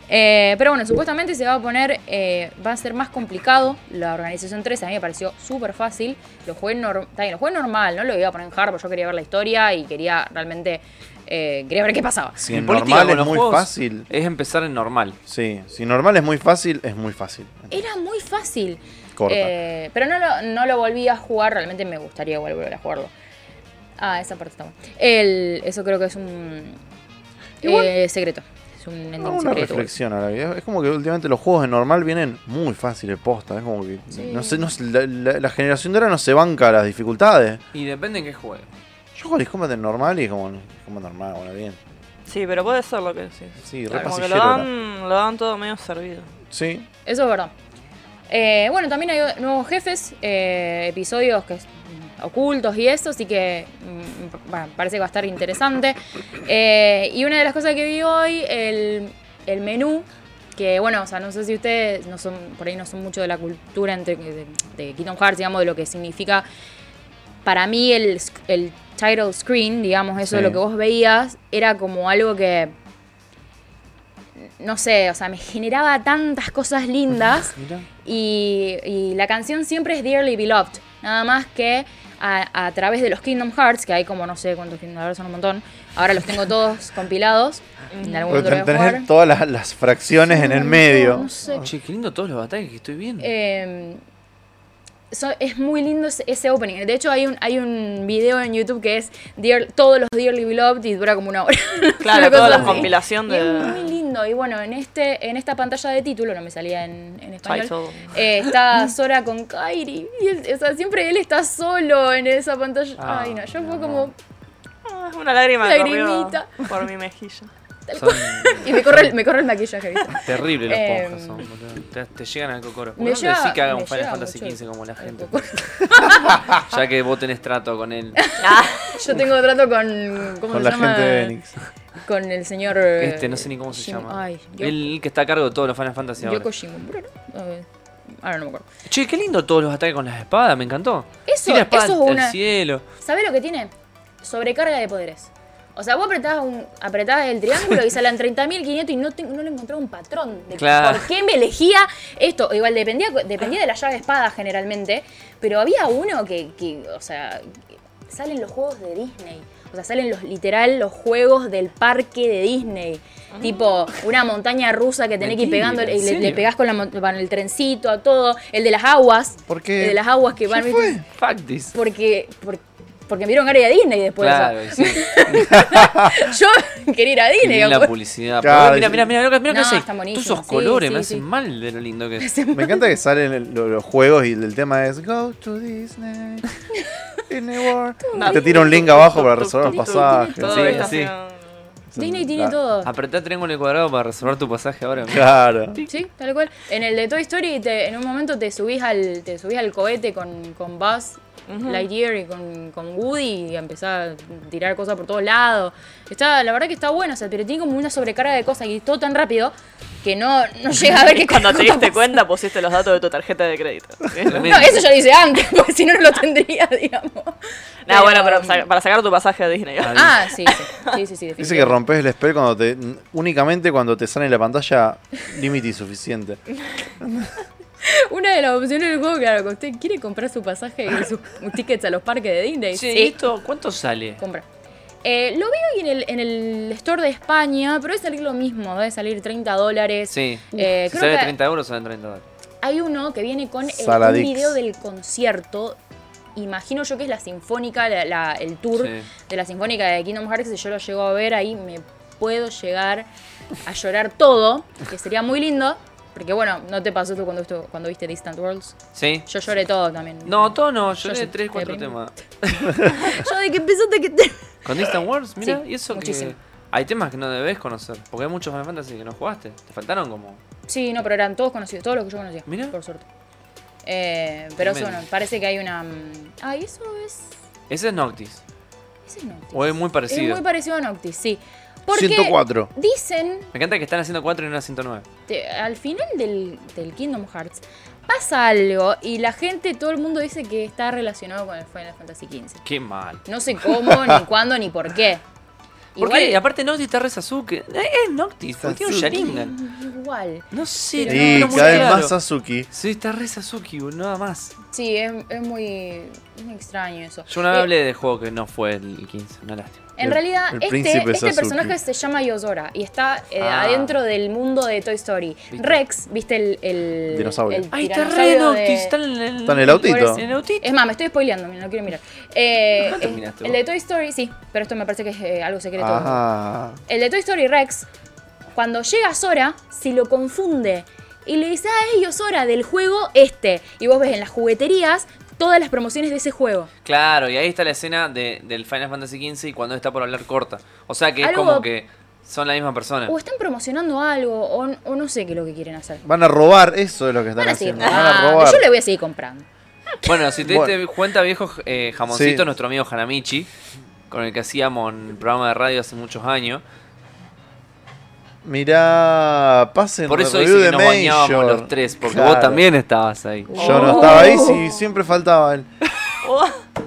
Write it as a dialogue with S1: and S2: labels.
S1: Eh, pero bueno, supuestamente se va a poner, eh, va a ser más complicado la organización 3. A mí me pareció súper fácil. Lo jugué, nor- está bien, lo jugué normal, no lo iba a poner en hard, porque yo quería ver la historia y quería realmente, eh, quería ver qué pasaba.
S2: Si
S3: Mi
S2: en
S3: política
S2: normal
S3: con
S2: es
S3: los
S2: muy
S3: juegos
S2: fácil.
S3: Es empezar en normal.
S2: Sí, si normal es muy fácil, es muy fácil.
S1: Era muy fácil.
S2: Corta.
S1: Eh, pero no lo, no lo volví a jugar, realmente me gustaría igual volver a jugarlo. Ah, esa parte está buena. El, eso creo que es un eh, secreto. Es un ending
S2: Hago una
S1: secreto.
S2: reflexión ahora. que Es como que últimamente los juegos de normal vienen muy fáciles, posta. Es como que. No sé, no sé, la, la- la generación de ahora no se banca las dificultades.
S3: Y depende en qué juegue.
S2: Yo juego el Combat en normal y es como. Combat normal, bueno, bien.
S4: Sí, pero puede ser lo que decís.
S2: Sí, re
S4: Como que
S2: pasillero
S4: lo
S2: era.
S4: dan, lo dan todo medio servido.
S2: Sí,
S1: Eso es verdad. Eh, bueno, también hay o- nuevos jefes, eh, episodios que es- mm, ocultos y eso, así que mm, bueno, parece que va a estar interesante. Eh, y una de las cosas que vi hoy, el, el menú, que bueno, o sea, no sé si ustedes no son, por ahí no son mucho de la cultura entre, de, de Kingdom Hearts, digamos, de lo que significa para mí el, sc- el title screen, digamos, eso
S2: Sí.
S1: lo que vos veías, era como algo que, no sé, o sea, me generaba tantas cosas lindas y, y la canción siempre es Dearly Beloved, nada más que a, a través de los Kingdom Hearts, que hay como no sé cuántos Kingdom Hearts son un montón, ahora los tengo todos compilados, en algún
S2: pero
S1: otro voy a jugar.
S2: tenés todas las, las fracciones en el
S1: No,
S2: medio.
S1: no sé.
S3: Che, qué lindo todos los ataques que estoy viendo.
S1: Eh, so- es muy lindo ese, ese opening. De hecho, hay un, hay un video en YouTube que es Dear- todos los Dearly Beloved y dura como una hora.
S4: Claro,
S1: Una
S4: toda
S1: cosa
S4: la
S1: así.
S4: compilación
S1: Y es
S4: de
S1: muy lindo. Y bueno, en este en esta pantalla de título, no me salía en, en español,
S4: Title.
S1: eh, está Sora con Kairi. Y él- o sea, siempre él está solo en esa pantalla.
S3: Ah,
S1: Ay, no, yo fue
S3: no.
S1: como...
S4: Ah, una lágrima que corrió
S1: Lagrimita.
S4: por mi mejilla.
S3: Son
S1: Y me corre, el- me corre el maquillaje. ¿viste?
S3: terribles los
S1: Eh,
S3: ponjas. Son, boludo. te, te llegan al cocoro.
S1: me
S3: ¿Por qué no
S1: llega-
S3: decís que haga
S1: me
S3: un Final
S1: llega
S3: Fantasy
S1: mucho
S3: XV como la
S1: el
S3: gente?
S1: cocoro.
S3: ya que vos tenés trato con él.
S1: Yo tengo trato con... ¿Cómo
S2: Con la
S1: se llama?
S2: gente de Enix.
S1: Con el señor... eh,
S3: Este, no sé ni cómo se
S1: Shim-
S3: llama.
S1: Ay, yo-
S3: el que está a cargo de todos los Final Fantasy ahora.
S1: Yoko Shimomura, ¿no? A ver. Ahora no me acuerdo.
S3: Che, qué lindo todos los ataques con las espadas, me encantó.
S1: Eso-
S3: Tira espada
S1: eso es
S3: al
S1: una-
S3: cielo.
S1: ¿Sabés lo que tiene? Sobrecarga de poderes. O sea, vos apretás, un, apretás el triángulo y salen 30.500 y no, te- no le encontrás un patrón. De
S3: Claro.
S1: ¿Por qué me elegía esto? Igual dependía, dependía de la llave de espada generalmente, pero había uno que, que, o sea, salen los juegos de Disney. O sea, salen los literal los juegos del parque de Disney. Tipo, una montaña rusa que tenés que ir
S3: Ah. Mentira,
S1: pegando y
S3: ¿en
S1: le, le
S3: serio?
S1: pegás con, la mon- con el trencito, a todo. El de las aguas.
S2: ¿Por qué?
S1: El de las aguas que
S2: ¿Qué
S1: van...
S2: fue?
S3: Fuck this.
S1: Porque, porque, porque me vieron área de Disney después.
S3: Claro,
S1: o sea.
S3: sí.
S1: Yo quería ir a
S3: Qué
S1: Disney.
S3: linda
S1: digamos.
S3: publicidad.
S2: Claro,
S3: mira,
S2: sí.
S3: mira, mira, mira, mira
S1: No,
S3: qué
S1: están
S3: haces. Tú
S1: buenísimos.
S3: esos
S1: Sí,
S3: colores
S1: sí,
S3: me
S1: sí.
S3: hacen mal de lo lindo que es.
S2: Me encanta que salen el- lo- los juegos y el tema es Go to Disney. Disney World. Te tira un link abajo para resolver los pasajes.
S4: Todo
S3: Sí,
S4: esto
S3: sí.
S4: hace un-
S1: Disney tiene
S2: Claro.
S1: todo.
S4: Ah,
S3: Apretá triángulo y cuadrado para reservar tu pasaje ahora. amigo.
S2: Claro.
S1: Sí, tal cual. En el de Toy Story, te- en un momento te subís al, te subís al cohete con, con Buzz Lightyear y con, con Woody y empezás a tirar cosas por todos lados. Está, la verdad que está bueno, o sea, pero tiene como una sobrecarga de cosas y es todo tan rápido que no, no llega a ver qué
S4: Cuando te
S1: cosa
S4: diste
S1: pasa.
S4: cuenta pusiste los datos de tu tarjeta de crédito.
S1: No, eso ya lo hice antes, porque si no, no lo tendría, digamos.
S4: Nah, Ah, bueno, pero sa- para sacar tu pasaje a Disney.
S1: Ah, sí, sí. Sí, sí, sí,
S2: Dice que
S1: definitivamente.
S2: rompes el spell cuando te, únicamente cuando te sale en la pantalla límite suficiente.
S1: Una de las opciones del juego, claro, que usted quiere comprar su pasaje y sus tickets a los parques de Disney.
S3: Che, ¿y esto cuánto sale?
S1: Compra. Eh, lo veo ahí en el, en el store de España, pero debe salir lo mismo, debe salir 30 dólares.
S3: Sí.
S1: Eh,
S3: si
S1: creo
S3: sale
S1: que
S3: 30 euros, salen 30 dólares.
S1: hay uno que viene con el, un
S2: Saladix.
S1: video del concierto. Imagino yo que es la sinfónica, la- la- el tour
S3: Sí.
S1: de la sinfónica de Kingdom Hearts. Si yo lo llego a ver ahí, me puedo llegar a llorar todo, que sería muy lindo. Porque bueno, no te pasó tú cuando, estu- cuando viste Distant Worlds.
S3: ¿Sí?
S1: Yo lloré todo también.
S3: No, todo no, yo
S1: Yo
S3: de
S1: sí,
S3: 3, 4
S1: de primera.
S3: temas.
S1: Yo de que empezaste que te...
S3: Con Distant Wars, mira,
S1: Sí,
S3: y eso
S1: muchísimo.
S3: que. Hay temas que no debes conocer, porque hay muchos Final Fantasy que no jugaste. Te faltaron como.
S1: Sí, no, pero eran todos conocidos, todos los que yo conocía.
S3: Mirá.
S1: Por suerte. Eh, pero eso
S3: Tremendo.
S1: no, parece que hay una. mm, Ay, eso es.
S3: Ese es Noctis.
S1: Ese es Noctis.
S3: O es muy parecido.
S1: Es muy parecido a Noctis, sí. Porque
S2: 104.
S1: dicen
S3: Me encanta que están haciendo 4 y no 109.
S1: te- al final del, del Kingdom Hearts pasa algo y la gente, todo el mundo dice que está relacionado con el Final Fantasy XV.
S3: Qué mal.
S1: No sé cómo, ni cuándo, ni por qué.
S3: Porque y aparte Noctis está re Sasuke. Eh, Es Noctis, porque tiene un
S2: Sasuke.
S3: Sharingan.
S1: Igual.
S3: No sé,
S1: Pero
S2: Sí,
S1: no, no,
S3: muy
S2: cada vez
S3: claro.
S2: más Sasuke.
S3: Sí, está re Sasuke, boludo, nada más.
S1: Sí, es, es muy, es muy extraño eso.
S3: Yo una vez
S1: Eh,
S3: hablé de juego que no fue el 15, una lástima.
S1: En
S2: El-
S1: realidad,
S2: el
S1: este,
S2: príncipe
S1: este
S2: Sasuke.
S1: personaje se llama Yozora y está eh,
S3: Ah.
S1: adentro del mundo de Toy Story.
S3: Viste.
S1: Rex, ¿viste el, el
S2: Dinosaurio.
S1: el
S3: Ahí está re
S1: tiranosaurio
S3: Noctis,
S1: de-
S3: está en el,
S1: Mm,
S2: Está en el autito.
S3: En el autito.
S1: Es más, me estoy spoileando, no quiero mirar. Eh,
S3: Ajá,
S1: eh,
S3: terminaste
S1: el
S3: vos.
S1: de Toy Story, sí, pero esto me parece que es eh, algo secreto.
S2: Ah,
S1: El de Toy Story Rex, cuando llega Sora, se lo confunde. Y le dice, ah, es Yozora del juego este. Y vos ves en las jugueterías todas las promociones de ese juego.
S3: Claro, y ahí está la escena de, del Final Fantasy XV y cuando está por hablar corta. O sea que es
S1: Algo-
S3: como que son la misma persona.
S1: O están promocionando algo, o, n- o no sé qué es lo que quieren hacer.
S2: van a robar, eso es lo que están
S1: Van a seguir
S2: haciendo. Van a
S1: comprando.
S2: robar.
S1: Ah, Yo le voy a seguir comprando.
S3: Bueno, si te
S2: Bueno.
S3: diste cuenta, viejo eh, jamoncito,
S2: Sí.
S3: nuestro amigo Hanamichi, con el que hacíamos un programa de radio hace muchos años.
S2: Mirá, pasen
S3: Por eso
S2: review
S3: dice
S2: de
S3: que nos bañábamos
S2: Major.
S3: los tres, porque
S2: Claro.
S3: vos también estabas ahí.
S2: Yo no
S1: Oh.
S2: estaba ahí, sí, siempre faltaba él.